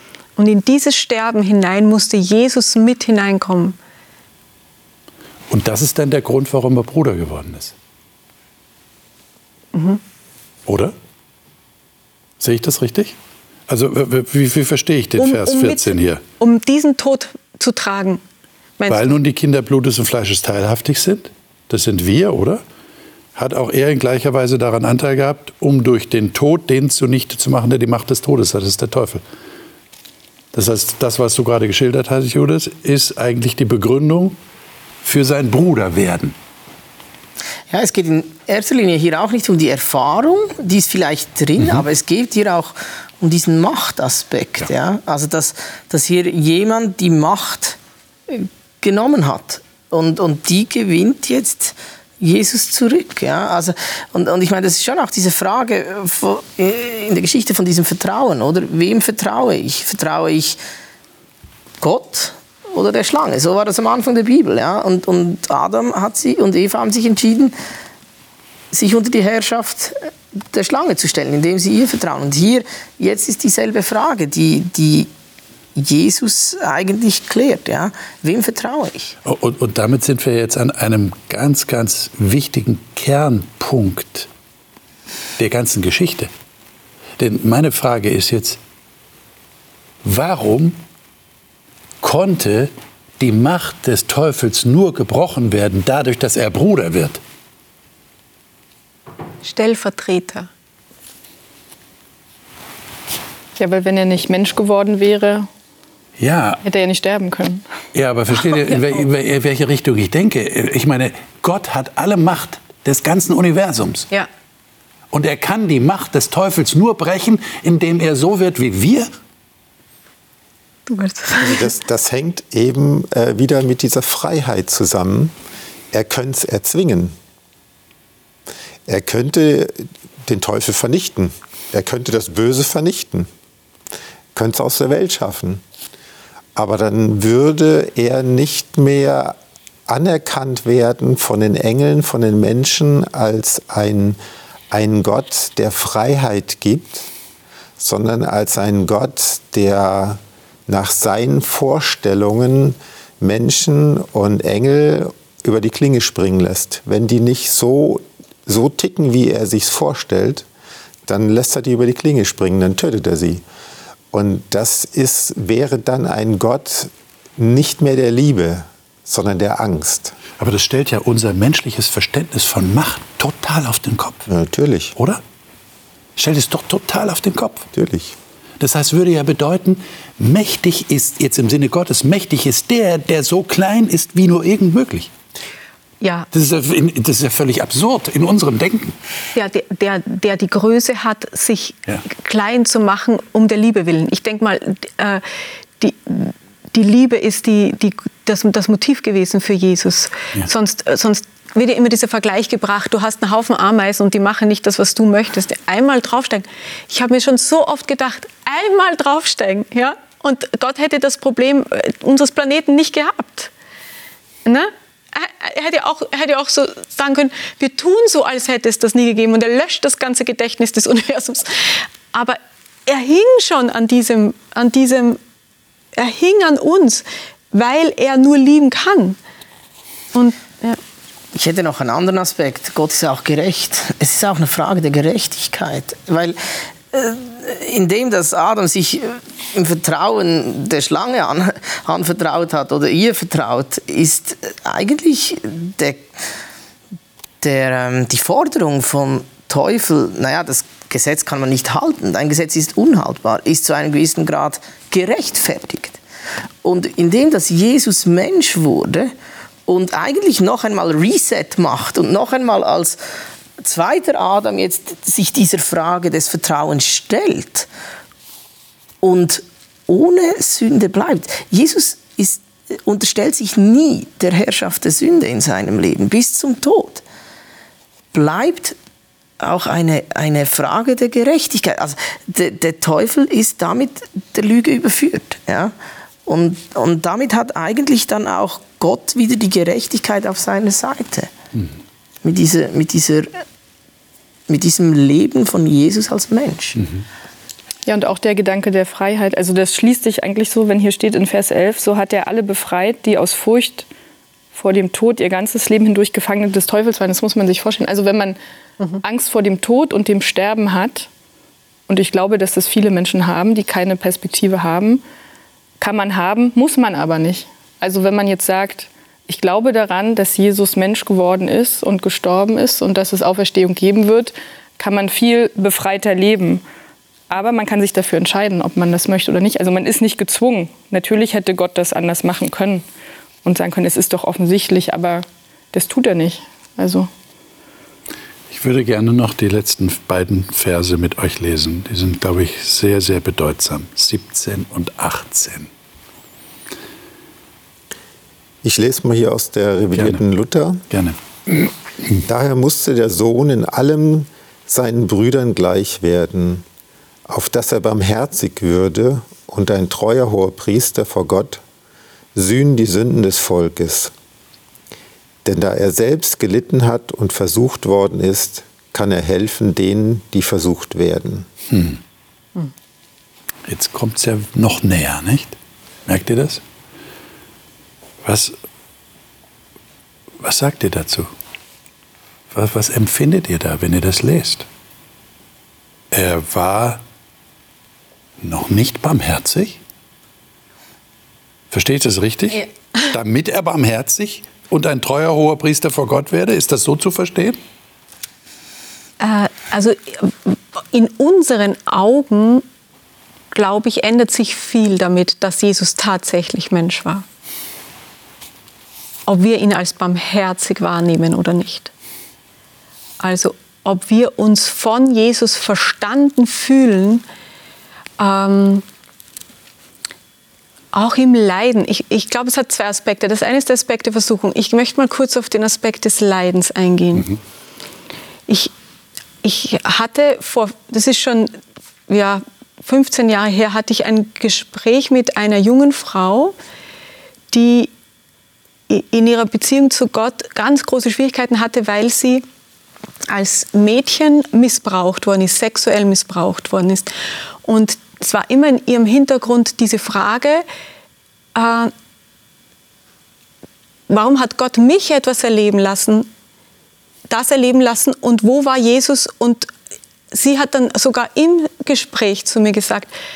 Und in dieses Sterben hinein musste Jesus mit hineinkommen. Und das ist dann der Grund, warum er Bruder geworden ist. Mhm. Oder? Sehe ich das richtig? Also wie, wie verstehe ich den um, Vers 14 mit, hier? Um diesen Tod zu tragen. Weil nun die Kinder Blutes und Fleisches teilhaftig sind. Das sind wir, oder? Hat auch er in gleicher Weise daran Anteil gehabt, um durch den Tod den zunichte zu machen, der die Macht des Todes hat. Das ist der Teufel. Das heißt, das, was du gerade geschildert hast, Judith, ist eigentlich die Begründung für sein Bruderwerden. Ja, es geht in erster Linie hier auch nicht um die Erfahrung, die ist vielleicht drin, mhm. aber es geht hier auch um diesen Machtaspekt. Ja. ja? Also, dass, dass hier jemand die Macht äh, genommen hat. Und, und die gewinnt jetzt Jesus zurück. Ja? Also, und, und ich meine, das ist schon auch diese Frage äh, in der Geschichte von diesem Vertrauen, oder? Wem vertraue ich? Vertraue ich Gott oder der Schlange? So war das am Anfang der Bibel. Ja? Und, und Adam hat sie und Eva haben sich entschieden, sich unter die Herrschaft der Schlange zu stellen, indem sie ihr vertrauen. Und hier, jetzt ist dieselbe Frage, die, die Jesus eigentlich klärt. Ja? Wem vertraue ich? Und, und damit sind wir jetzt an einem ganz, ganz wichtigen Kernpunkt der ganzen Geschichte. Denn meine Frage ist jetzt, warum konnte die Macht des Teufels nur gebrochen werden, dadurch, dass er Bruder wird? Stellvertreter. Ja, weil wenn er nicht Mensch geworden wäre, ja. Hätte er ja nicht sterben können. Ja, aber versteht ihr, in, in welche Richtung ich denke? Ich meine, Gott hat alle Macht des ganzen Universums. Ja. Und er kann die Macht des Teufels nur brechen, indem er so wird wie wir. Also das, das hängt eben äh, wieder mit dieser Freiheit zusammen. Er könnte es erzwingen. Er könnte den Teufel vernichten. Er könnte das Böse vernichten. Könnte es aus der Welt schaffen. Aber dann würde er nicht mehr anerkannt werden von den Engeln, von den Menschen als ein, ein Gott, der Freiheit gibt, sondern als ein Gott, der nach seinen Vorstellungen Menschen und Engel über die Klinge springen lässt. Wenn die nicht so, so ticken, wie er sich vorstellt, dann lässt er die über die Klinge springen, dann tötet er sie. Und das ist, wäre dann ein Gott nicht mehr der Liebe, sondern der Angst. Aber das stellt ja unser menschliches Verständnis von Macht total auf den Kopf. Ja, natürlich. Oder? Stellt es doch total auf den Kopf. Natürlich. Das heißt, würde ja bedeuten, mächtig ist, jetzt im Sinne Gottes, mächtig ist der, der so klein ist wie nur irgend möglich. Ja. Das ist, ja, das ist ja völlig absurd in unserem Denken. Ja, der, der, der die Größe hat, sich ja. klein zu machen um der Liebe willen. Ich denke mal, äh, die, die Liebe ist die, die, das, das Motiv gewesen für Jesus. Ja. Sonst, äh, sonst wird ja immer dieser Vergleich gebracht, du hast einen Haufen Ameisen und die machen nicht das, was du möchtest. Einmal draufsteigen. Ich habe mir schon so oft gedacht, einmal draufsteigen. Ja? Und Gott hätte das Problem äh, unseres Planeten nicht gehabt. Ne? Er hätte auch, er hätte auch so sagen können, wir tun so, als hätte es das nie gegeben und er löscht das ganze Gedächtnis des Universums. Aber er hing schon an diesem, an diesem, er hing an uns, weil er nur lieben kann. Und, ja. Ich hätte noch einen anderen Aspekt. Gott ist auch gerecht. Es ist auch eine Frage der Gerechtigkeit, weil indem dass Adam sich äh, im Vertrauen der Schlange an, anvertraut hat oder ihr vertraut, ist eigentlich der, der, ähm, die Forderung vom Teufel, naja, das Gesetz kann man nicht halten, dein Gesetz ist unhaltbar, ist zu einem gewissen Grad gerechtfertigt. Und indem dass Jesus Mensch wurde und eigentlich noch einmal Reset macht und noch einmal als zweiter Adam jetzt sich dieser Frage des Vertrauens stellt und ohne Sünde bleibt. Jesus ist, unterstellt sich nie der Herrschaft der Sünde in seinem Leben bis zum Tod. Bleibt auch eine, eine Frage der Gerechtigkeit. Also der, der Teufel ist damit der Lüge überführt. Ja? Und, und damit hat eigentlich dann auch Gott wieder die Gerechtigkeit auf seiner Seite. Mhm mit, dieser, mit, dieser, mit diesem Leben von Jesus als Mensch. Mhm. Ja, und auch der Gedanke der Freiheit, also das schließt sich eigentlich so, wenn hier steht in Vers 11, so hat er alle befreit, die aus Furcht vor dem Tod ihr ganzes Leben hindurch Gefangene des Teufels waren. Das muss man sich vorstellen. Also wenn man mhm. Angst vor dem Tod und dem Sterben hat, und ich glaube, dass das viele Menschen haben, die keine Perspektive haben, kann man haben, muss man aber nicht. Also wenn man jetzt sagt, ich glaube daran, dass Jesus Mensch geworden ist und gestorben ist und dass es Auferstehung geben wird, kann man viel befreiter leben. Aber man kann sich dafür entscheiden, ob man das möchte oder nicht. Also man ist nicht gezwungen. Natürlich hätte Gott das anders machen können und sagen können, es ist doch offensichtlich, aber das tut er nicht. Also. Ich würde gerne noch die letzten beiden Verse mit euch lesen. Die sind, glaube ich, sehr, sehr bedeutsam. 17 und 18. Ich lese mal hier aus der revidierten Gerne. Luther. Gerne. Daher musste der Sohn in allem seinen Brüdern gleich werden, auf dass er barmherzig würde und ein treuer hoher Priester vor Gott sühnen die Sünden des Volkes. Denn da er selbst gelitten hat und versucht worden ist, kann er helfen denen, die versucht werden. Hm. Jetzt kommt es ja noch näher, nicht? Merkt ihr das? Was, was sagt ihr dazu? Was, was empfindet ihr da, wenn ihr das lest? Er war noch nicht barmherzig? Versteht ihr das richtig? Ja. Damit er barmherzig und ein treuer hoher Priester vor Gott werde? Ist das so zu verstehen? Äh, also in unseren Augen, glaube ich, ändert sich viel damit, dass Jesus tatsächlich Mensch war. Ob wir ihn als barmherzig wahrnehmen oder nicht. Also ob wir uns von Jesus verstanden fühlen, ähm, auch im Leiden. Ich, ich glaube, es hat zwei Aspekte. Das eine ist der Aspekt der Versuchung. Ich möchte mal kurz auf den Aspekt des Leidens eingehen. Mhm. Ich, ich hatte vor, das ist schon ja, 15 Jahre her, hatte ich ein Gespräch mit einer jungen Frau, die in ihrer Beziehung zu Gott ganz große Schwierigkeiten hatte, weil sie als Mädchen missbraucht worden ist, sexuell missbraucht worden ist. Und es war immer in ihrem Hintergrund diese Frage, äh, warum hat Gott mich etwas erleben lassen, das erleben lassen und wo war Jesus? Und sie hat dann sogar im Gespräch zu mir gesagt,